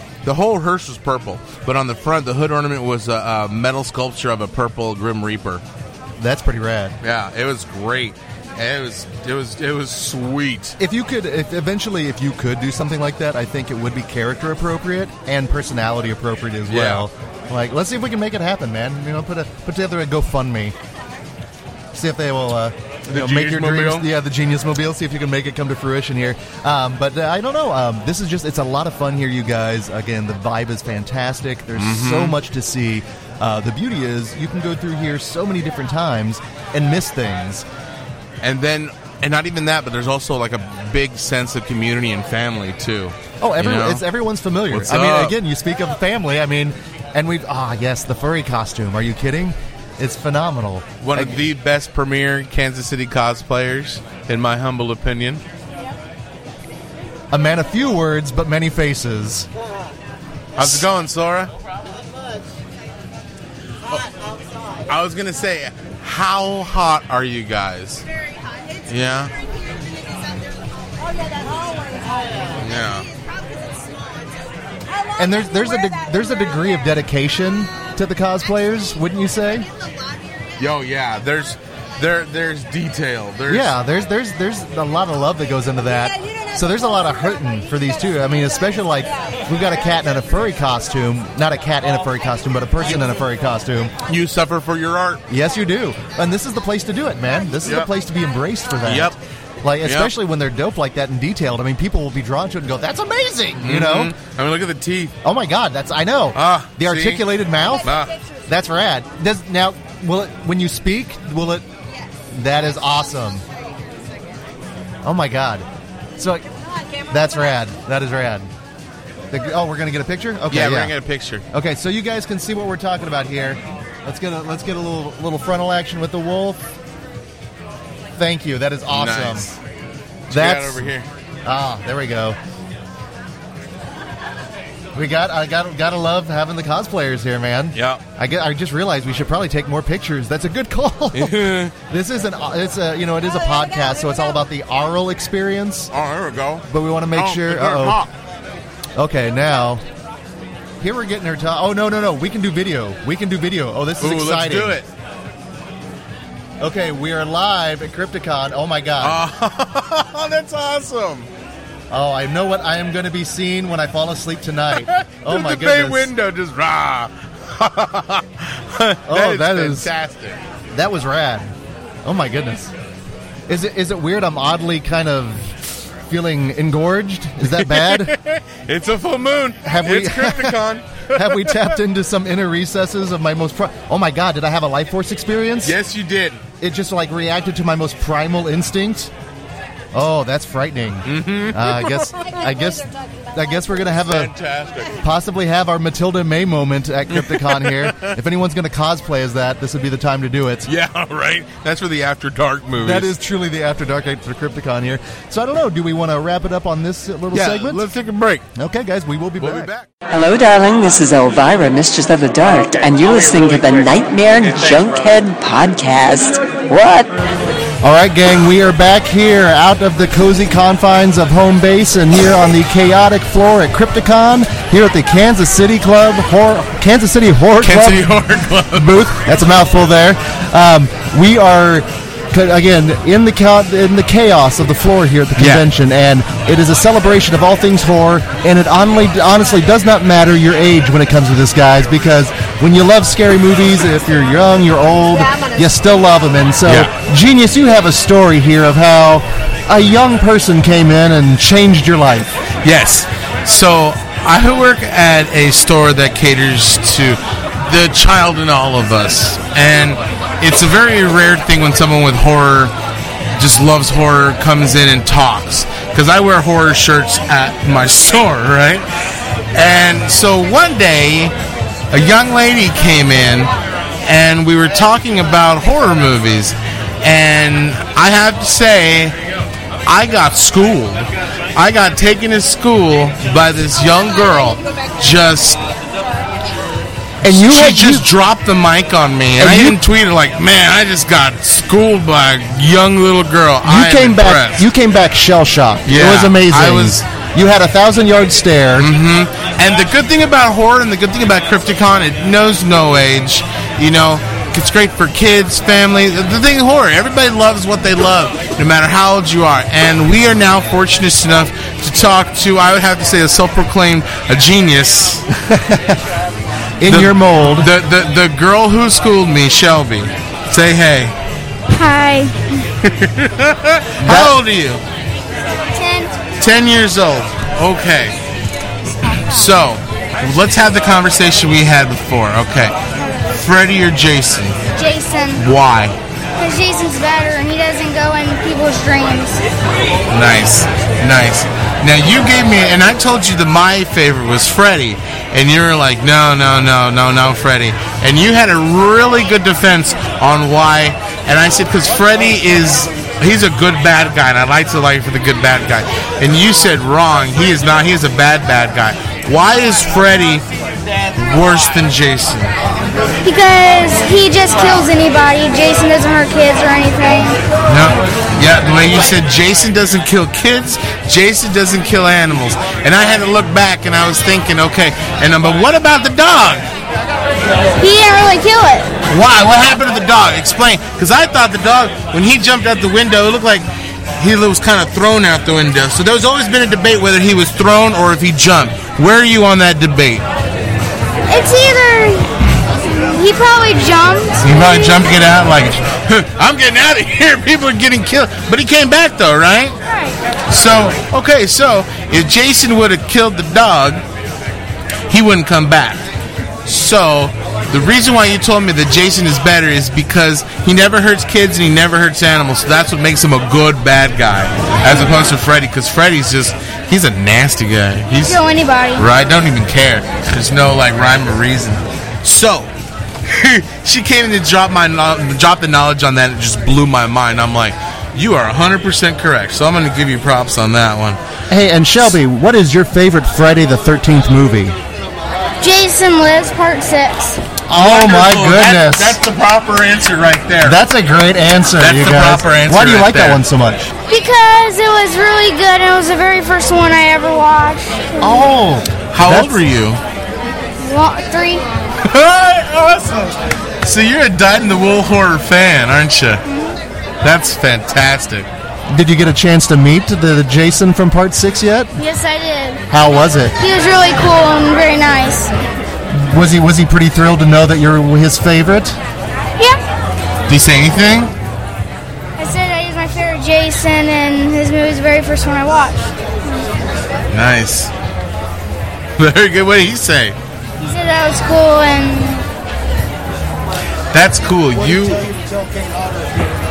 The whole hearse was purple, but on the front, the hood ornament was a, a metal sculpture of a purple Grim Reaper. That's pretty rad. Yeah, it was great. It was it was it was sweet. If you could, if eventually, if you could do something like that, I think it would be character appropriate and personality appropriate as Yeah. well. Like, let's see if we can make it happen, man. You know, put a put together a GoFundMe. See if they will uh, you The know, make your Genius dreams. Mobile? Yeah, the Genius Mobile. See if you can make it come to fruition here. Um, but uh, I don't know. Um, this is just—it's a lot of fun here, you guys. Again, the vibe is fantastic. There's Mm-hmm. so much to see. Uh, the beauty is you can go through here so many different times and miss things. And then and not even that, but there's also like a big sense of community and family too. Oh, every, You know? it's everyone's familiar. What's I mean, up? again, you speak of family. I mean, and we've ah yes, the furry costume. Are you kidding? It's phenomenal. one Like, of the best premier Kansas City cosplayers, in my humble opinion. a man of few words but many faces. How's it going, Sora? hot outside. I was gonna say, how hot are you guys? Very hot. It's Yeah. colder in here than it is out there. Oh yeah, that's always hot. Yeah. It's probably 'cause it's small. It's- I love And there's how you there's a wear de- that there's a around degree of there. dedication to the cosplayers, wouldn't you say? In the lobby area, Yo, yeah. There's there there's detail. There's Yeah, there's there's there's a lot of love that goes into that. So there's a lot of hurting for these two. I mean, especially like we've got a cat in a furry costume, not a cat in a furry costume, but a person in a furry costume. you suffer for your art. Yes, you do. And this is the place to do it, man. This is the Yep. place to be embraced for that. Yep. Like especially when they're dope like that and detailed. I mean, people will be drawn to it and go, "That's amazing!" You know? Mhm. I mean, look at the teeth. Oh my God, that's I know. Ah, the see? articulated mouth. Ah. That's rad. Does now will it when you speak? Will it? That is awesome. Oh my God. So that's rad. That is rad. The- oh, we're gonna get a picture. Okay. yeah, we're gonna get a picture. Okay, so you guys can see what we're talking about here. Let's get a let's get a little little frontal action with the wolf. Thank you. That is awesome. Nice. That's Get out over here. ah, there we go. We got I got gotta love having the cosplayers here, man. Yep. I get, I just realized we should probably take more pictures. That's a good call. this is an it's a you know it is a Oh, there we go, podcast, so there it's we all go. about the aural experience. Oh, there we go. But we want to make Oh, sure. it's gonna uh-oh. pop. Okay, now here we're getting her top. Oh no, no, no! We can do video. We can do video. Oh, this is Ooh, let's exciting. do it. Okay, we are live at Crypticon. Oh my Uh, god! Oh, that's awesome. oh, I know what I am going to be seeing when I fall asleep tonight. oh Just my the bay goodness! window just rah. Oh, that is- fantastic. That was rad. Oh my goodness! Is it is it weird? I'm oddly kind of feeling engorged. Is that bad? It's a full moon. Have we- it's Crypticon. Have we tapped into some inner recesses of my most? Pri- oh my god! Did I have a life force experience? yes, you did. it just like reacted to my most primal instinct. Oh, that's frightening. Mm-hmm. Uh, I guess I guess I guess we're gonna have a Fantastic. possibly have our Matilda May moment at Crypticon here. If anyone's gonna cosplay as that, this would be the time to do it. Yeah, right. That's for the after dark movies. That is truly the after dark after Crypticon here. So I don't know. Do we want to wrap it up on this little Yeah, segment? let's take a break. okay, guys, we will be We'll back. be back. Hello, darling. This is Elvira, Mistress of the Dark, and you're listening to the Nightmare Junkhead podcast. What? All right, gang, we are back here out of the cozy confines of home base and here on the chaotic floor at Crypticon here at the Kansas City Club, Hor- Kansas City Horror Kansas Club City Horror Club. booth. That's a mouthful there. Um, we are c- again in the cha- in the chaos of the floor here at the Yeah. convention, and it is a celebration of all things horror. And it only, honestly does not matter your age when it comes to this, guys, because when you love scary movies, if you're young, you're old, you still love them. And so, Yeah. genius, you have a story here of how a young person came in and changed your life. Yes. So I work at a store that caters to the child in all of us, and it's a very rare thing when someone with horror just loves horror comes in and talks because I wear horror shirts at my store, right? And so one day, a young lady came in, and we were talking about horror movies, and I have to say, I got schooled. I got taken to school by this young girl. Just and you she had just you- dropped the mic on me, and, And I you- even tweeted like, "Man, I just got schooled by a young little girl." You I am came back. impressed." You came back shell shocked. Yeah, it was amazing. I was- You had a thousand yard stare. hmm And the good thing about horror and the good thing about Crypticon, it knows no age. You know, it's great for kids, family. The thing horror, everybody loves what they love, no matter how old you are. And we are now fortunate enough to talk to, I would have to say, a self-proclaimed a genius. in The- your mold. The, the the girl who schooled me, Shelby. Say hey. Hi. How old are you? Ten. 10 years old. Okay. So, let's have the conversation we had before. Okay. Freddy or Jason? Jason. Why? Because Jason's better and he doesn't go in people's dreams. Nice. Nice. Now, you gave me, and I told you that my favorite was Freddy. And you were like, no, no, no, no, no, Freddy. And you had a really good defense on why. And I said, because Freddy is. He's a good bad guy, and I like to like for the good bad guy. And you said wrong. He is not. He is a bad bad guy. Why is Freddy worse than Jason? Because he just kills anybody. Jason doesn't hurt kids or anything. No. Yeah, the way you said Jason doesn't kill kids, Jason doesn't kill animals. And I had to look back and I was thinking, okay, and I'm, but what about the dog? He didn't really kill it. Why? What happened to the dog? Explain. Because I thought the dog, when he jumped out the window, it looked like he was kind of thrown out the window. So there's always been a debate whether he was thrown or if he jumped. Where are you on that debate? It's either he probably jumped. He probably jumped it out like, I'm getting out of here. People are getting killed. But he came back though, right? Right. So okay, so if Jason would have killed the dog, he wouldn't come back. So the reason why you told me that Jason is better is because he never hurts kids and he never hurts animals. So that's what makes him a good bad guy, as opposed to Freddy, because Freddy's just—he's a nasty guy. He's Kill anybody. Right? Don't even care. There's no like rhyme or reason. So, she came in to drop my kno- drop the knowledge on that. It just blew my mind. I'm like, you are 100% correct. So I'm going to give you props on that one. Hey, and Shelby, what is your favorite Friday the Thirteenth movie? Jason lives part six. Oh my Wonderful. That- goodness, that's the proper answer right there. That's a great answer, That's you the guys. proper answer Why do you right like that there. one so much? Because it was really good and it was the very first one I ever watched. Oh, How old were you? Wa- Three. awesome. So you're a dyed in the wool horror fan, aren't you? That's fantastic. Did you get a chance to meet the, the Jason from Part Six yet? Yes, I did. How was it? He was really cool and very nice. Was he was he pretty thrilled to know that you're his favorite? Yeah. Did he say anything? I said that he's my favorite Jason and his movie was the very first one I watched. Nice. Very good. What did he say? He said that was cool and That's cool. You